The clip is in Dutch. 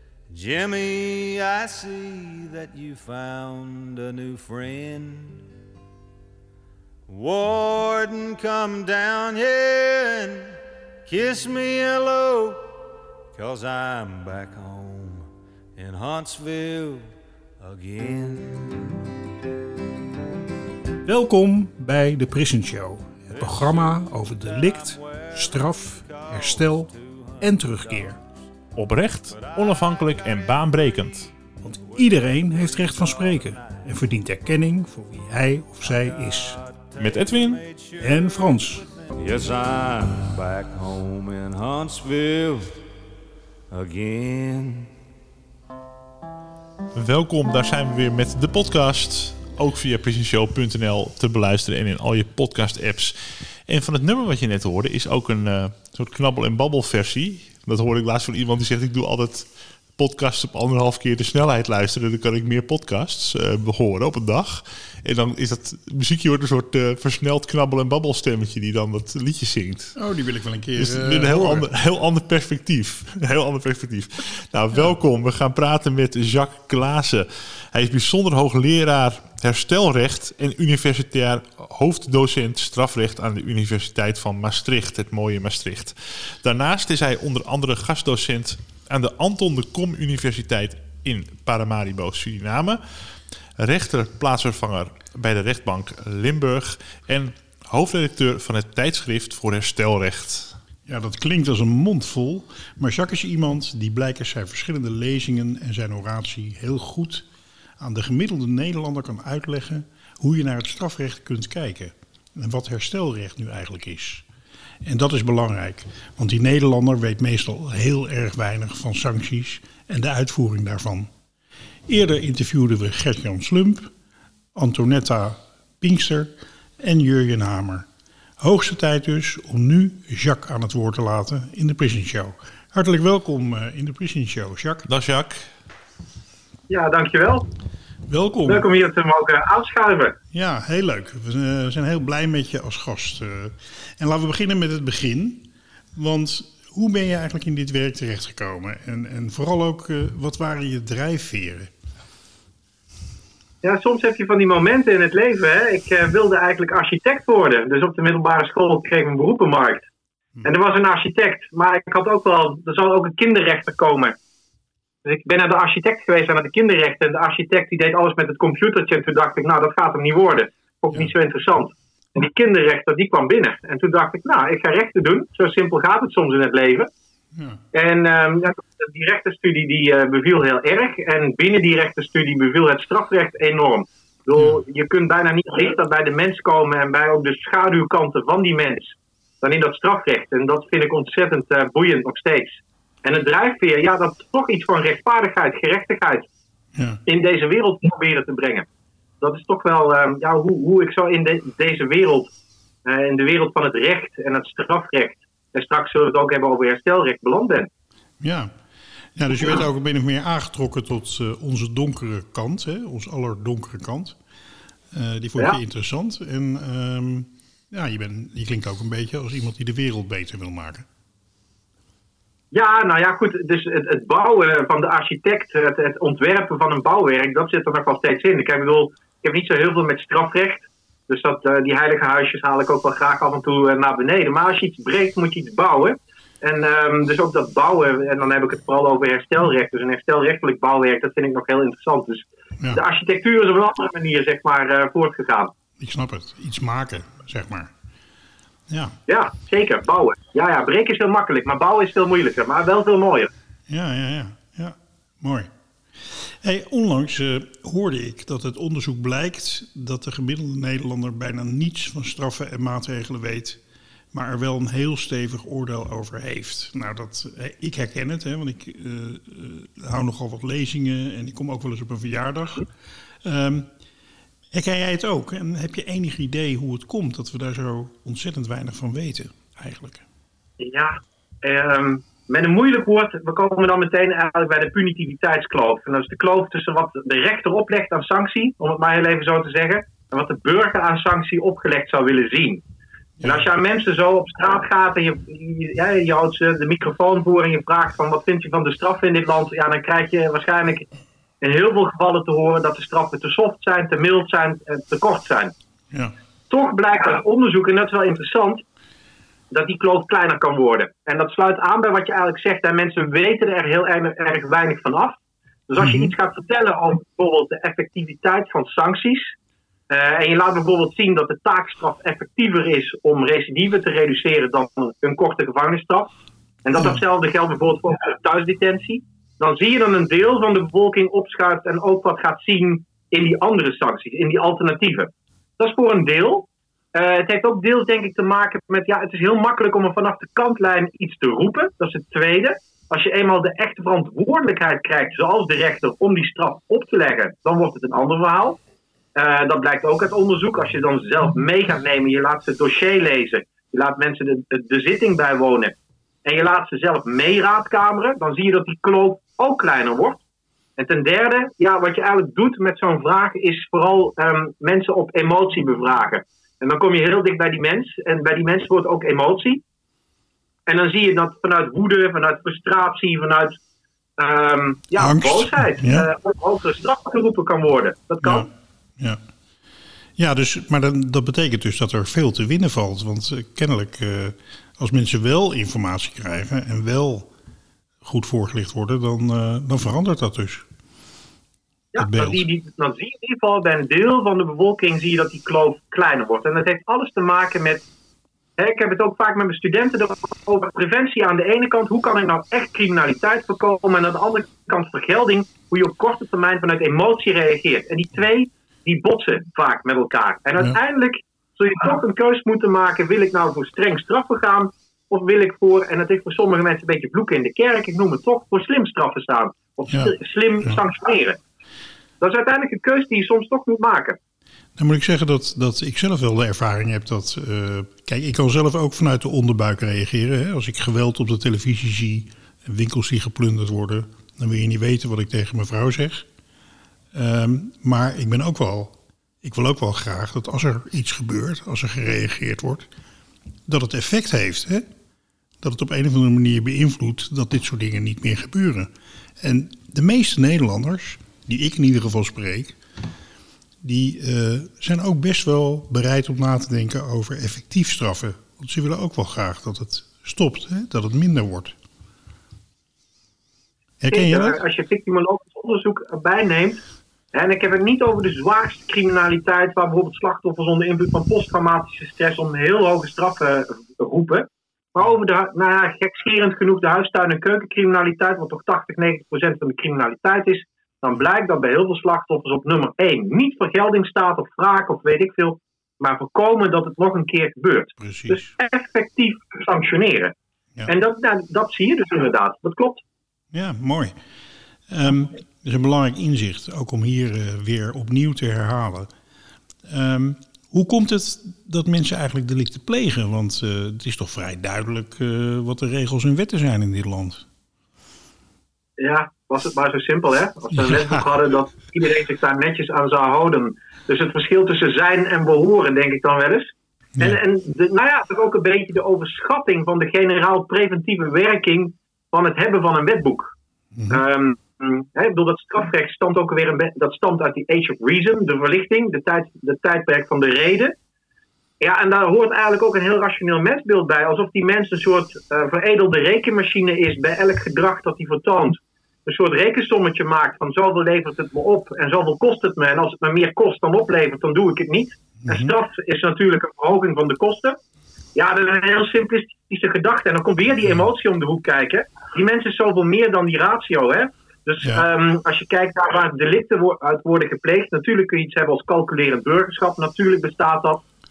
Jimmy, I see that you found a new friend. Warden, come down here and kiss me hello, cause I'm back home in Huntsville again. Welkom bij de Prison Show, programma over delict, straf, herstel en terugkeer. Oprecht, onafhankelijk en baanbrekend. Want iedereen heeft recht van spreken en verdient erkenning voor wie hij of zij is. Met Edwin En Frans. Yes, I'm back home in Huntsville again. Welkom, daar zijn we weer met de podcast. Ook via prisonshow.nl te beluisteren en in al je podcast-apps. En van het nummer wat je net hoorde is ook een eh, soort knabbel- en babbel versie. Dat hoorde ik laatst van iemand die zegt: Ik doe altijd podcasts op anderhalf keer de snelheid luisteren. Dan kan ik meer podcasts eh horen op een dag. En dan is dat muziekje wordt een soort eh, versneld knabbel- en babbelstemmetje die dan dat liedje zingt. Oh, die wil ik wel een keer Dus een heel ander, heel ander perspectief. Een heel ander perspectief. Nou, welkom. We gaan praten met Jacques Klaassen. Hij is bijzonder hoogleraar herstelrecht en universitair hoofddocent strafrecht aan de Universiteit van Maastricht, het mooie Maastricht. Daarnaast is hij onder andere gastdocent aan de Anton de Kom Universiteit in Paramaribo, Suriname. Rechter plaatsvervanger bij de rechtbank Limburg en hoofdredacteur van het tijdschrift voor herstelrecht. Ja, dat klinkt als een mond vol. Maar Jacques is iemand die blijkens zijn verschillende lezingen en zijn oratie heel goed aan de gemiddelde Nederlander kan uitleggen hoe je naar het strafrecht kunt kijken. En wat herstelrecht nu eigenlijk is. En dat is belangrijk, want die Nederlander weet meestal heel erg weinig van sancties en de uitvoering daarvan. Eerder interviewden we Gert-Jan Slump, Antonetta Pinkster en Jurjen Hamer. Hoogste tijd dus om nu Jacques aan het woord te laten in de Prison Show. Hartelijk welkom eh, in de Prison Show, Jacques. Is Jacques. Ja, dankjewel. Welkom. Leuk om hier te mogen aanschuiven. Ja, heel leuk. We zijn, eh, zijn heel blij met je als gast. eh. En laten we beginnen met het begin. Want hoe ben je eigenlijk in dit werk terechtgekomen? En, en vooral ook, eh, wat waren je drijfveren? Ja, soms heb je van die momenten in het leven. Hè? Ik wilde eigenlijk architect worden. Dus op de middelbare school kreeg ik een beroepenmarkt. En er was een architect, maar ik had ook wel, er zal ook een kinderrechter komen. Dus ik ben naar de architect geweest en naar de kinderrechter. En de architect die deed alles met het computertje. En toen dacht ik, nou dat gaat hem niet worden. Ook niet zo interessant. En die kinderrechter die kwam binnen. En toen dacht ik, nou ik ga rechten doen. Zo simpel gaat het soms in het leven. Ja. En ehm, die rechtenstudie die, eh, beviel heel erg. En binnen die rechtenstudie beviel het strafrecht enorm. Bedoel, Je kunt bijna niet dichter bij de mens komen en bij ook de schaduwkanten van die mens dan in dat strafrecht. En dat vind ik ontzettend eh, boeiend nog steeds. En het drijfveer, ja, dat toch iets van rechtvaardigheid, gerechtigheid Ja. in deze wereld proberen te brengen. Dat is toch wel ehm, ja, hoe, hoe ik zo in de- deze wereld, eh, in de wereld van het recht en het strafrecht, en straks zullen we het ook hebben over herstelrecht, beland ben. Ja. ja, dus je werd ook min of meer aangetrokken tot eh, onze donkere kant, hè? onze allerdonkere kant. Eh, die vond Ja. je interessant. En ehm, ja, je, bent, je klinkt ook een beetje als iemand die de wereld beter wil maken. Ja, nou ja, goed. Dus het, het bouwen van de architect, het, het ontwerpen van een bouwwerk, dat zit er nog wel steeds in. Ik, heb, bedoel, ik heb niet zo heel veel met strafrecht. Dus dat, eh, die heilige huisjes haal ik ook wel graag af en toe eh, naar beneden. Maar als je iets breekt, moet je iets bouwen. En ehm, dus ook dat bouwen, en dan heb ik het vooral over herstelrecht. Dus een herstelrechtelijk bouwwerk, dat vind ik nog heel interessant. Dus Ja. de architectuur is op een andere manier, zeg maar, eh, voortgegaan. Ik snap het. Iets maken, zeg maar. Ja, Ja, zeker. Bouwen. Ja, ja, breken is heel makkelijk, maar bouwen is veel moeilijker. Maar wel veel mooier. ja, ja, ja. ja. Mooi. Hey, onlangs eh, hoorde ik dat het onderzoek blijkt dat de gemiddelde Nederlander bijna niets van straffen en maatregelen weet, maar er wel een heel stevig oordeel over heeft. Nou, dat, eh, ik herken het, hè, want ik eh, hou nogal wat lezingen en ik kom ook wel eens op een verjaardag. Ehm, herken jij het ook? En heb je enig idee hoe het komt dat we daar zo ontzettend weinig van weten, eigenlijk? Ja, ehm, met een moeilijk woord, we komen dan meteen eigenlijk bij de punitiviteitskloof. En dat is de kloof tussen wat de rechter oplegt aan sanctie, om het maar heel even zo te zeggen, en wat de burger aan sanctie opgelegd zou willen zien. En als je aan mensen zo op straat gaat en je, je, je houdt ze de microfoon voor en je vraagt van wat vind je van de straffen in dit land, ja, dan krijg je waarschijnlijk in heel veel gevallen te horen dat de straffen te soft zijn, te mild zijn, en te kort zijn. Ja. Toch blijkt uit onderzoek, en dat is wel interessant, dat die kloof kleiner kan worden. En dat sluit aan bij wat je eigenlijk zegt. En mensen weten er heel erg, erg weinig van af. Dus als je Mhm. iets gaat vertellen over bijvoorbeeld de effectiviteit van sancties. eh, en je laat bijvoorbeeld zien dat de taakstraf effectiever is om recidive te reduceren dan een korte gevangenisstraf. En dat datzelfde geldt bijvoorbeeld voor thuisdetentie. Dan zie je dat een deel van de bevolking opschuift en ook wat gaat zien in die andere sancties, in die alternatieven. Dat is voor een deel. Eh, het heeft ook deels denk ik te maken met, ja, het is heel makkelijk om er vanaf de kantlijn iets te roepen. Dat is het tweede. Als je eenmaal de echte verantwoordelijkheid krijgt, zoals de rechter, om die straf op te leggen, dan wordt het een ander verhaal. Eh, dat blijkt ook uit onderzoek. Als je dan zelf mee gaat nemen, je laat ze het dossier lezen, je laat mensen de, de, de zitting bijwonen en je laat ze zelf meeraadkameren, dan zie je dat die kloof ook kleiner wordt. En ten derde, ja, wat je eigenlijk doet met zo'n vraag is vooral ehm, mensen op emotie bevragen. En dan kom je heel dicht bij die mens. En bij die mens wordt ook emotie. En dan zie je dat vanuit woede, vanuit frustratie, vanuit ehm, ja, Angst, boosheid ja. eh, op hogere straf geroepen kan worden. Dat kan. Ja, ja. ja dus, maar dan, dat betekent dus dat er veel te winnen valt. Want eh, kennelijk, eh, als mensen wel informatie krijgen en wel goed voorgelicht worden, dan, eh, dan verandert dat dus. Ja, dan, zie je dan zie je in ieder geval bij een deel van de bevolking zie je dat die kloof kleiner wordt. En dat heeft alles te maken met. Hè, ik heb het ook vaak met mijn studenten over preventie aan de ene kant. Hoe kan ik nou echt criminaliteit voorkomen? En aan de andere kant vergelding. Hoe je op korte termijn vanuit emotie reageert. En die twee, die botsen vaak met elkaar. En uiteindelijk zul je toch een keus moeten maken. Wil ik nou voor streng straffen gaan? Of wil ik voor, en dat is voor sommige mensen een beetje vloeken in de kerk. Ik noem het toch, voor slim straffen staan. Of Ja. slim Ja. sanctioneren. Dat is uiteindelijk een keuze die je soms toch moet maken. Dan moet ik zeggen dat, dat ik zelf wel de ervaring heb dat. eh, kijk, ik kan zelf ook vanuit de onderbuik reageren. Hè? Als ik geweld op de televisie zie, winkels die geplunderd worden, dan wil je niet weten wat ik tegen mijn vrouw zeg. Ehm, maar ik ben ook wel. Ik wil ook wel graag dat als er iets gebeurt, als er gereageerd wordt, dat het effect heeft. Hè? Dat het op een of andere manier beïnvloedt dat dit soort dingen niet meer gebeuren. En de meeste Nederlanders, die ik in ieder geval spreek, die eh, zijn ook best wel bereid om na te denken over effectief straffen. Want ze willen ook wel graag dat het stopt, hè? dat het minder wordt. Herken je dat? Als je victimologisch onderzoek erbij neemt. En ik heb het niet over de zwaarste criminaliteit, waar bijvoorbeeld slachtoffers onder invloed van posttraumatische stress om heel hoge straffen roepen. Maar over de, nou ja, gekscherend genoeg, de huistuin- en keukencriminaliteit, wat toch 80, 90 procent van de criminaliteit is. Dan blijkt dat bij heel veel slachtoffers op nummer 1 niet vergelding staat of wraak of weet ik veel. Maar voorkomen dat het nog een keer gebeurt. Precies. Dus effectief sanctioneren. Ja. En dat, nou, dat zie je dus inderdaad. Dat klopt. Ja, mooi. Ehm dat is een belangrijk inzicht, ook om hier eh, weer opnieuw te herhalen. Ehm, hoe komt het dat mensen eigenlijk delicten plegen? Want eh, het is toch vrij duidelijk eh, wat de regels en wetten zijn in dit land. Ja, was het maar zo simpel, hè? Als we een Ja. wetboek hadden dat iedereen zich daar netjes aan zou houden. Dus het verschil tussen zijn en behoren, denk ik dan wel eens. En, en de, nou ja, toch ook een beetje de overschatting van de generaal preventieve werking van het hebben van een wetboek. Ehm, hè, ik bedoel, dat strafrecht stamt ook weer een dat stamt uit die Age of Reason, de verlichting, de, tijd, de tijdperk van de reden. Ja, en daar hoort eigenlijk ook een heel rationeel mensbeeld bij. Alsof die mens een soort eh, veredelde rekenmachine is bij elk gedrag dat hij vertoont. Een soort rekensommetje maakt van zoveel levert het me op en zoveel kost het me. En als het me meer kost dan oplevert, dan doe ik het niet. En straf is natuurlijk een verhoging van de kosten. Ja, dat is een heel simplistische gedachte. En dan komt weer die emotie om de hoek kijken. Die mensen is zoveel meer dan die ratio, hè? Dus Ja. ehm, als je kijkt naar waar delicten wo- uit worden gepleegd, natuurlijk kun je iets hebben als calculerend burgerschap. Natuurlijk bestaat dat.